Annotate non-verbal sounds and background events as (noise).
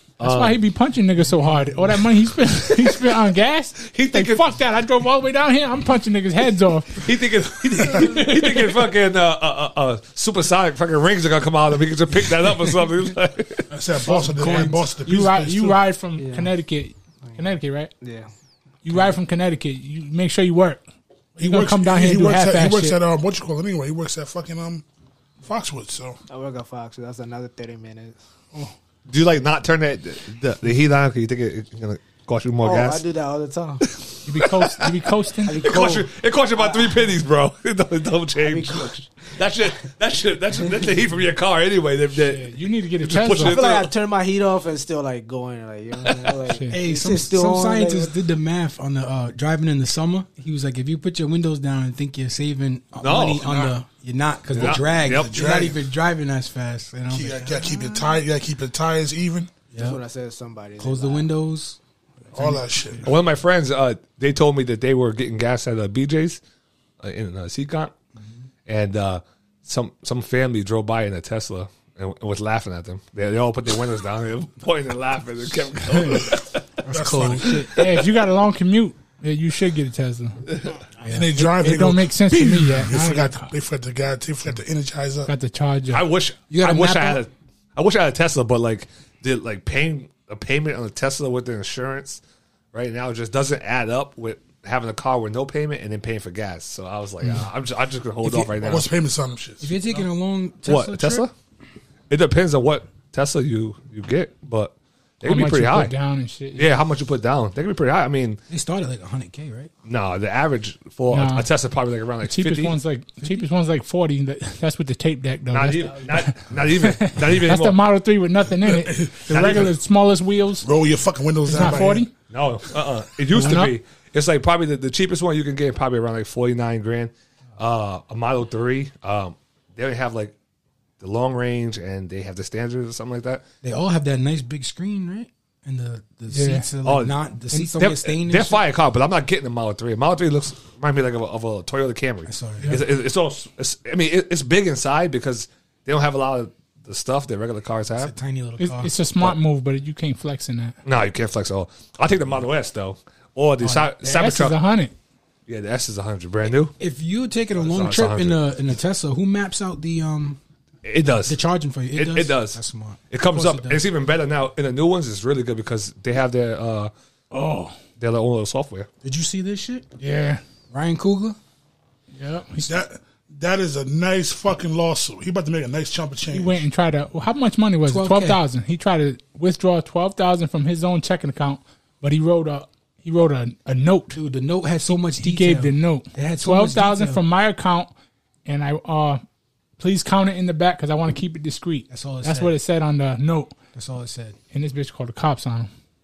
That's why he be punching niggas so hard. All that money he spent, (laughs) he spent on gas. He He think thinking- fuck that. I drove all the way down here. I'm punching niggas heads off. (laughs) He thinking he, thinking- he thinking fucking uh, uh, uh, uh, supersonic fucking rings are gonna come out of him. He can just pick that up or something. He's like- I said boss of the Coins. boss of the You pizza ride, place, you too. ride from Yeah. Connecticut, Connecticut, right? Yeah. You ride from Connecticut. You make sure you work. He gonna come down here and do works at, half-ass he works shit. at um, what you call it anyway. He works at fucking um Foxwood. So I work at Fox. So that's another thirty minutes. (laughs) Do you like not turn that the, the heat on because you think it, it's gonna cost you more Oh, I gas? do that all the time. You be coast, you be (laughs) coasting. I be It cost cold. you. It cost you about three pennies, bro. (laughs) It don't, it don't I be change. cold. That shit. That shit. That's that's the heat from your car anyway. That, that- Yeah, you need to get a Just push Tesla. I feel like I turn my heat off and still like going like you know what I mean? like, Hey, it's some, still some on, like, uh, scientist did the math on the uh, driving in the summer. He was like, if you put your windows down and think you're saving uh, No, money on nah. the, you're not because Yeah. the drag, Yep. you're not Drag. even driving as fast. You know? you gotta, gotta keep your tire, you gotta keep your tires even, That's what I said to somebody. Close the Like, windows. all that shit. One of my friends, uh, they told me that they were getting gas at a BJ's uh, in uh, Seacon, Mm-hmm. and uh, some some family drove by in a Tesla and, and was laughing at them. They, they all put their windows down, (laughs) they were pointing and laughing, and kept (laughs) going. That's, cool. hey, if you got a long commute, yeah, you should get a Tesla. And they drive. It they don't go, make sense to me yet. They I forgot. The, they forgot the guy. They forgot the energizer. Got the charger. I wish You got I a wish map I had a, out? I wish I had a Tesla, but like the like paying a payment on a Tesla with the insurance right now just doesn't add up with having a car with no payment and then paying for gas. So I was Mm. like, ah, I'm just I'm just gonna hold off right now. What's payments on them shit? If you're taking a long Tesla what Tesla? trip, It depends on what Tesla you you get, but They could be much pretty you high. put down and shit. Yeah, how much you put down? They could be pretty high. I mean, They started like 100K, right? no, the average for Nah. a, a Tesla probably like around like Cheapest 50. one's like cheapest one's like forty. That, that's with the tape deck though. Not that's even, not, not even, (laughs) not even. that's the anymore. Model Three with nothing (laughs) in it. The Not regular even. smallest wheels. Roll your fucking windows It's down. by not forty. hand. no, uh, uh It used to Why be. It's like probably the, the cheapest one you can get probably around like forty nine grand. Uh, a Model Three. Um, they only have like the long range and they have the standards or something like that. They all have that nice big screen, right? And the, the Yeah. seats are like Oh, not, the seats don't They're, get stained. they're and shit. fire car, but I'm not getting a Model Three. A Model Three looks remind me like of a, of a Toyota Camry. saw it. It's, it's, it's all. It's, I mean, it, it's big inside because they don't have a lot of the stuff that regular cars have. It's a tiny little It's, car. it's a smart move, but you can't flex in that. No, you can't flex at all. I'll take the Model S though, or the, Cy- The S is Cybertruck. a hundred. yeah, the S is 100, brand new. if you take it a not- long it's trip in 100. a in a Tesla, who maps out the um It does. the charging for you? it, it does. That's smart. It Of comes course up. it does. It's even better now. In the new ones, it's really good because they have their uh, Oh their own little software. Did you see this shit? yeah, Ryan Coogler. yep. He's- That that is a nice fucking lawsuit. He about to make a nice chunk of He change. went and tried to. well, How much money was it? 12K. Twelve thousand. He tried to withdraw twelve thousand from his own checking account, but he wrote a he wrote a, a note. Dude, the note had so much he detail. gave the note. It had so much twelve thousand detail. from my account, and I uh, please count it in the back because I want to keep it discreet. That's all it That's said. what it said on the note. That's all it said. And this bitch called the cops on him.